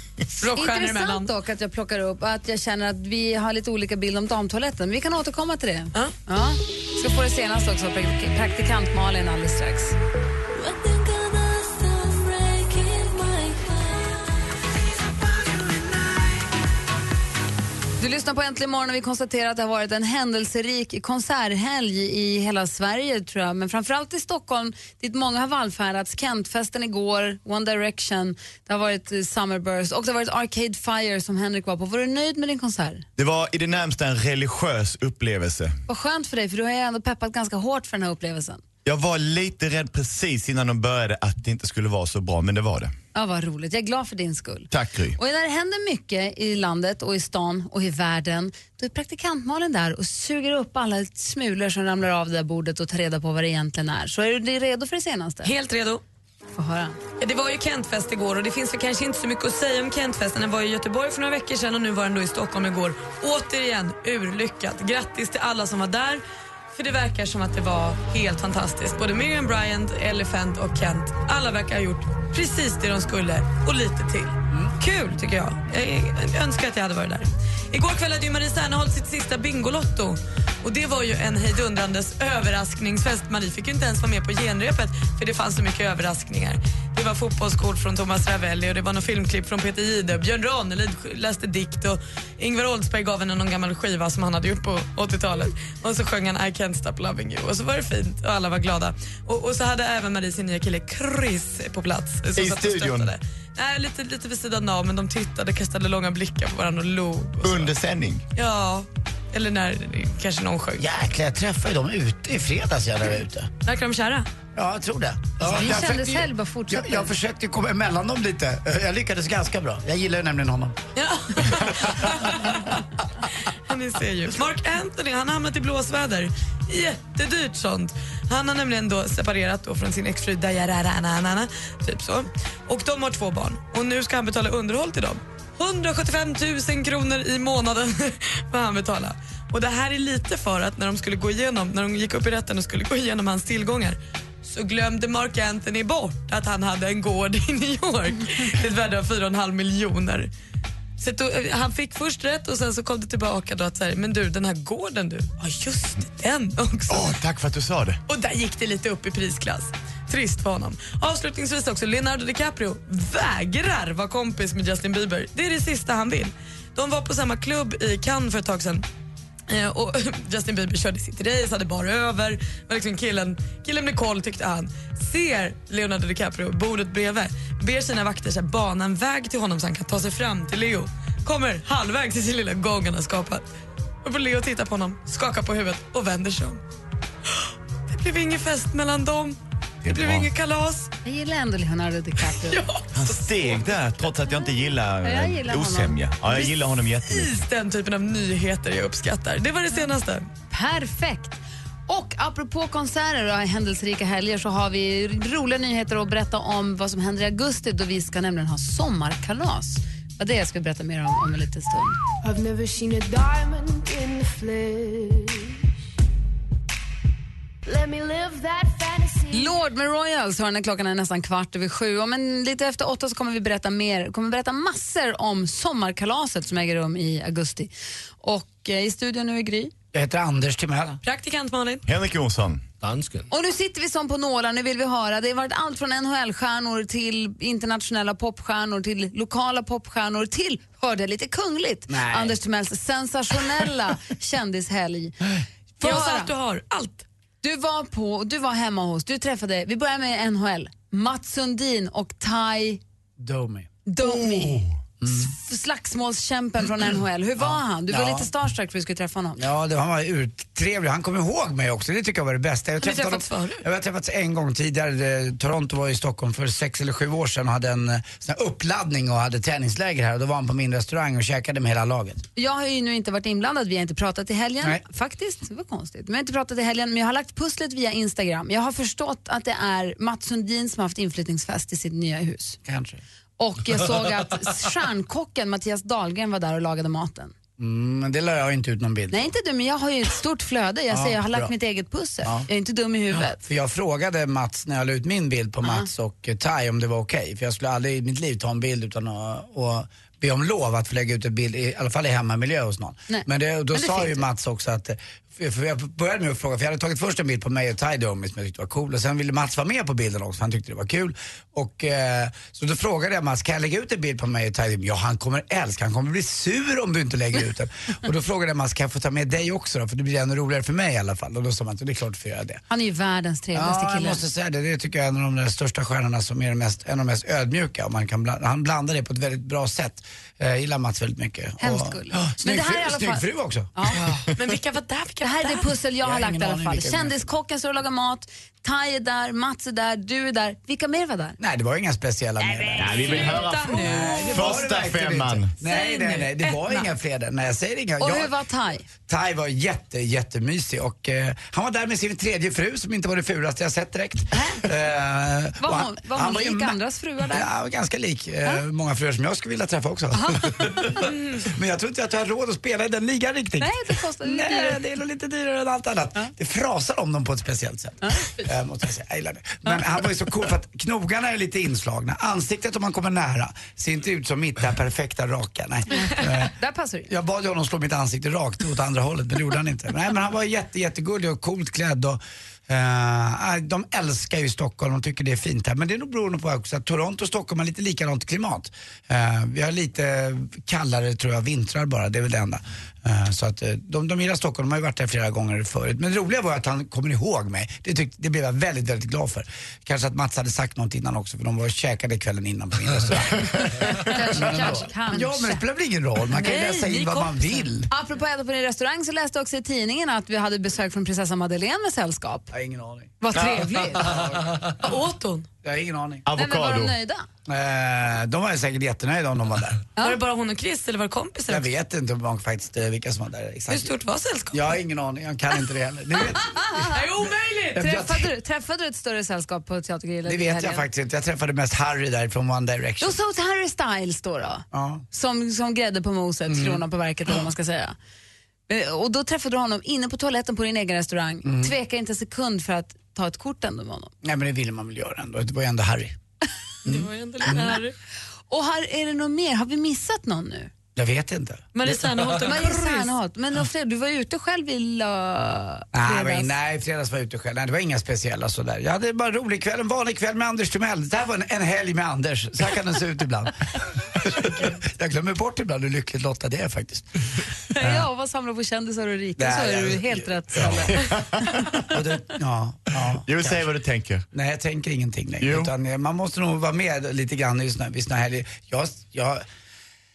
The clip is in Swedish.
Rockstjärnor Intressant emellan. dock att jag plockar upp att jag känner att vi har lite olika bild om damtoaletten. Vi kan återkomma till det. Ja. Ja. Ska få det senaste också, prak- praktikant Malin alldeles strax. Du lyssnar på Äntligen morgon och vi konstaterar att det har varit en händelserik konserthelg i hela Sverige tror jag, men framförallt i Stockholm dit många har vallfärdats. Kentfesten igår, One Direction, det har varit eh, Summerburst och det har varit Arcade Fire som Henrik var på. Var du nöjd med din konsert? Det var i det närmsta en religiös upplevelse. Vad skönt för dig för du har ju ändå peppat ganska hårt för den här upplevelsen. Jag var lite rädd precis innan de började att det inte skulle vara så bra, men det var det. Ja, vad roligt. Jag är glad för din skull. Tack Gry. Och när det händer mycket i landet och i stan och i världen, då är praktikantmalen där och suger upp alla smulor som ramlar av det där bordet och tar reda på vad det egentligen är. Så är du redo för det senaste? Helt redo. Få höra. Det var ju Kentfest igår och det finns väl kanske inte så mycket att säga om Kentfesten. Den var i Göteborg för några veckor sedan och nu var den då i Stockholm igår. Återigen urlyckat. Grattis till alla som var där. För det verkar som att det var helt fantastiskt. Både Miriam Bryant, Elephant och Kent. Alla verkar ha gjort precis det de skulle och lite till. Mm, Kul tycker jag. Jag önskar att jag hade varit där. Igår kväll hade ju Marie Serneholt sitt sista Bingolotto. Och det var ju en hejdundrandes överraskningsfest. Marie fick ju inte ens vara med på genrepet för det fanns så mycket överraskningar. Det var fotbollskort från Thomas Ravelli och det var någon filmklipp från Peter Jihde. Björn Ranelid läste dikt och Ingvar Oldsberg gav henne någon gammal skiva som han hade gjort på 80-talet. Och så sjöng han I can't stop loving you och så var det fint och alla var glada. Och, och så hade även Marie sin nya kille Chris på plats. Som I satt och studion? stöttade. Nej, lite, lite vid sidan av men de tittade, kastade långa blickar på varandra och log. Och så. Under sändning. Ja, eller när kanske någon sjöng. Jäklar, jag träffade ju dem ute i fredags jag där var ute. Verkar de kära? Ja, jag tror det. Ja, Din jag försökte- kändishelg bara fortsätter. jag, jag försökte komma emellan dem lite. Jag lyckades ganska bra. Jag gillar ju nämligen honom. Ja. Ja, Ni ser ju. Mark Anthony han har hamnat i blåsväder. Jättedyrt sånt. Han har nämligen då separerat då från sin exfru Dajararana, typ så. Och de har två barn och nu ska han betala underhåll till dem. 175 000 kronor i månaden får han betala. Och det här är lite för att när de skulle gå igenom, när de gick upp i rätten och skulle gå igenom hans tillgångar så glömde Mark Anthony bort att han hade en gård i New York till ett värde av 4,5 miljoner. Så att då, eh, han fick först rätt och sen så kom det tillbaka då att så här, men du den här gården du, ja just det, den också. Åh, tack för att du sa det. Och där gick det lite upp i prisklass. Trist för honom. Avslutningsvis också, Leonardo DiCaprio vägrar vara kompis med Justin Bieber. Det är det sista han vill. De var på samma klubb i Cannes för ett tag sedan. Eh, och Justin Bieber körde sitt race, hade bara över. Och liksom killen, killen blev koll tyckte han. Ser Leonardo DiCaprio bordet bredvid. Ber sina vakter så här, bana en väg till honom så han kan ta sig fram till Leo. Kommer halvvägs till sin lilla gång han har skapat. Och får Leo titta på honom, skakar på huvudet och vänder sig om. Det blev ingen fest mellan dem. Det Det, är blev bra. inget kalas. Jag gillar ändå Leonardo DiCaprio. Han steg där trots att jag inte gillar, Ja, jag gillar eh, honom. osämja. Ja, jag gillar honom jättemycket. Precis den typen av nyheter jag uppskattar. Det var det senaste. Perfekt! Och apropå konserter och händelserika helger så har vi roliga nyheter att berätta om vad som händer i augusti då vi ska nämligen ha sommarkalas. Vad det är ska vi berätta mer om om en liten stund. I've never seen a diamond in the flesh. Let me live that fantasy. Lord med Royals har när klockan är nästan kvart över sju. Om en, lite efter åtta så kommer vi berätta mer, kommer berätta massor om sommarkalaset som äger rum i augusti. Och eh, i studion nu är Gry. Jag heter Anders Timell. Praktikant Malin. Henrik Jonsson. Dansken. Och nu sitter vi som på nålar, nu vill vi höra. Det har varit allt från NHL-stjärnor till internationella popstjärnor till lokala popstjärnor till, hörde jag lite kungligt, Nej. Anders Timells sensationella kändishelg. Få Jag sa höra. att du har allt. Du var på, du var hemma hos, du träffade, vi börjar med NHL, Mats Sundin och Tai Domi. Domi. S- Mm. Slagsmålskämpen från NHL. Hur var han? Du var Oh. Mm. Ja. lite starstruck för att du skulle träffa honom. Ja, det, han var urtrevlig. Han kom ihåg mig också. Det tycker jag var det bästa. Jag Har ni träffats honom- förut? Ja, Vi har träffats en gång tidigare. Eh, Toronto var i Stockholm för sex eller sju år sedan och hade en eh, sån här uppladdning och hade träningsläger här. Och då var han på min restaurang och käkade med hela laget. Jag har ju nu inte varit inblandad, vi har inte pratat i helgen. Nej. Faktiskt, det var konstigt. Vi har inte pratat i helgen, men jag har lagt pusslet via Instagram. Jag har förstått att det är Mats Sundin som har haft inflyttningsfest i sitt nya hus. Kanske. Och jag såg att stjärnkocken Mattias Dahlgren var där och lagade maten. Mm, men det la jag inte ut någon bild Nej, inte du, men jag har ju ett stort flöde. Jag säger, jag har lagt bra. mitt eget pussel. Jag är inte dum i huvudet. För jag frågade Mats när jag la ut min bild på Mats och eh, Tai om det var okej. För jag skulle aldrig i mitt liv ta en bild utan att och be om lov att få lägga ut en bild, i alla fall i hemmamiljö hos någon. Nej. Men det, då Men det sa fick ju du. Mats också att, eh, för för jag började med att fråga, för jag hade tagit först en bild på mig och Tai Domi som jag tyckte var cool och sen ville Mats vara med på bilden också för han tyckte det var kul. Och, eh, så då frågade jag Mats, kan jag lägga ut en bild på mig och Tai Domi? Ja, han kommer älska, han kommer bli sur om du inte lägger ut den. och då frågade jag Mats, kan jag få ta med dig också då? För det blir ännu roligare för mig i alla fall. Och då sa Mats, det är klart du får göra det. Han är ju världens trevligaste Ja, jag kille. måste säga det. Det tycker jag är en av de där största stjärnorna som är den mest, en av de mest ödmjuka. Och man kan bland, han blandar det på ett väldigt bra sätt. Jag gillar Mats väldigt mycket. Hemskt Och- gullig. Ja, Men Snygg, det här är i alla fru, snygg fall- fru också. Ja. Men vilka var där? Vilka Det här var är det där? pussel jag, Jag har har lagt ingen i alla aning fall. vilka det är. Kändiskocken står och lagar mat, Tai är där, Mats är där, du är där. Vilka mer var där? Nej, det var inga speciella med det. Nej, vi vill höra Sluta nu. Nej, det var det Första verkligen femman. inte. Nej, Säg nej, nu, nej. Det var ettan. inga fler där. Nej, jag säger inga. Och jag, hur var Tai? Tai var jätte, jättemysig och eh, han var där med sin tredje fru som inte var det fulaste jag sett direkt. Eh, Äh? Var och hon- var hon ju lik ma- andras fruar där? Äh? Ja, ganska lik. Eh, många fruar som jag skulle vilja träffa också. Men jag tror inte att jag har råd att spela i den ligan riktigt. Nej, det kostar lite Nej, dyrare. det är nog lite dyrare än allt annat. Det frasar om dem på ett speciellt sätt. Eh, måste jag säga. Jag gillar det. Men han var ju så cool för att knogarna är lite inslagna. Ansiktet om man kommer nära ser inte ut som mitt där perfekta raka. Nej. Eh, Där passar du. jag bad ju honom slå mitt ansikte rakt åt andra hållet, men det gjorde han inte. Nej, men han var jätte, jättegullig och coolt klädd. Och, eh, de älskar ju Stockholm, de tycker det är fint här. Men det är nog beroende på också att Toronto och Stockholm har lite likadant klimat. Eh, vi har lite kallare, tror jag, vintrar bara, det är väl det enda. Eh, så att, eh, de, de gillar Stockholm, de har ju varit där flera gånger förut. Men det roliga var att han kommer ihåg mig. Det, tyckte, det blev jag väldigt, väldigt glad för. Kanske att Mats hade sagt något innan också, för de var och käkade kvällen innan på min restaurang. Kanske, kanske, Ja, men det kanske. spelar väl ingen roll, man kan ju Nej, läsa ni är in vad man kompisar. vill. Apropå äta på din restaurang så läste jag också i tidningen att vi hade besök från prinsessa Madeleine med sällskap. Jag har ingen aning. Vad trevligt. Vad åt hon? Jag har ingen aning. Nej, men var Avokado. de nöjda? Eh, de var ju säkert jättenöjda om de var där. Var det bara hon och Chris eller var det kompisar Jag också? vet inte om de faktiskt eh, vilka som var där Hur exakt. stort var sällskapet? Jag har ingen aning, jag kan inte det heller. Det vet, Det är omöjligt! Träffade du, träffade du ett större sällskap på Teatergrillen det i vet jag helgen? faktiskt inte. Jag träffade mest Harry där från One Direction. Då sågs Harry Styles då, då Ja. som, som grädde på moset, Mm. kronan på verket eller vad man ska säga. Mm. Eh, Och då träffade du honom inne på toaletten på din egen restaurang. Tveka inte en sekund för att ta ett kort ändå med honom. Nej men det ville man väl göra ändå. Det var ju ändå Harry. Det var ju ändå lite här. Och här är det något mer? Har vi missat någon nu? Jag vet inte. Marie Serneholt och Marie Chris. Serneholt. Men då Fred, du var ju ute själv i lö... Nej, fredags. men, nej, fredags var jag ute själv. Nej, det var inga speciella sådär. Jag hade bara en rolig kväll, en vanlig kväll med Anders Timell. Det här var en, en helg med Anders. Så här kan den se ut ibland. jag glömmer bort ibland hur lyckligt lottad jag är faktiskt. Ja, vad samlar på kändisar och rika. Så Nej, är jag- du helt rätt Ja. ställe. Och det, ja, ja. Jo, säg vad du tänker. Nej, jag tänker ingenting längre. Jo. Utan eh, man måste nog vara med lite grann i såna, vid såna här... Jag, jag,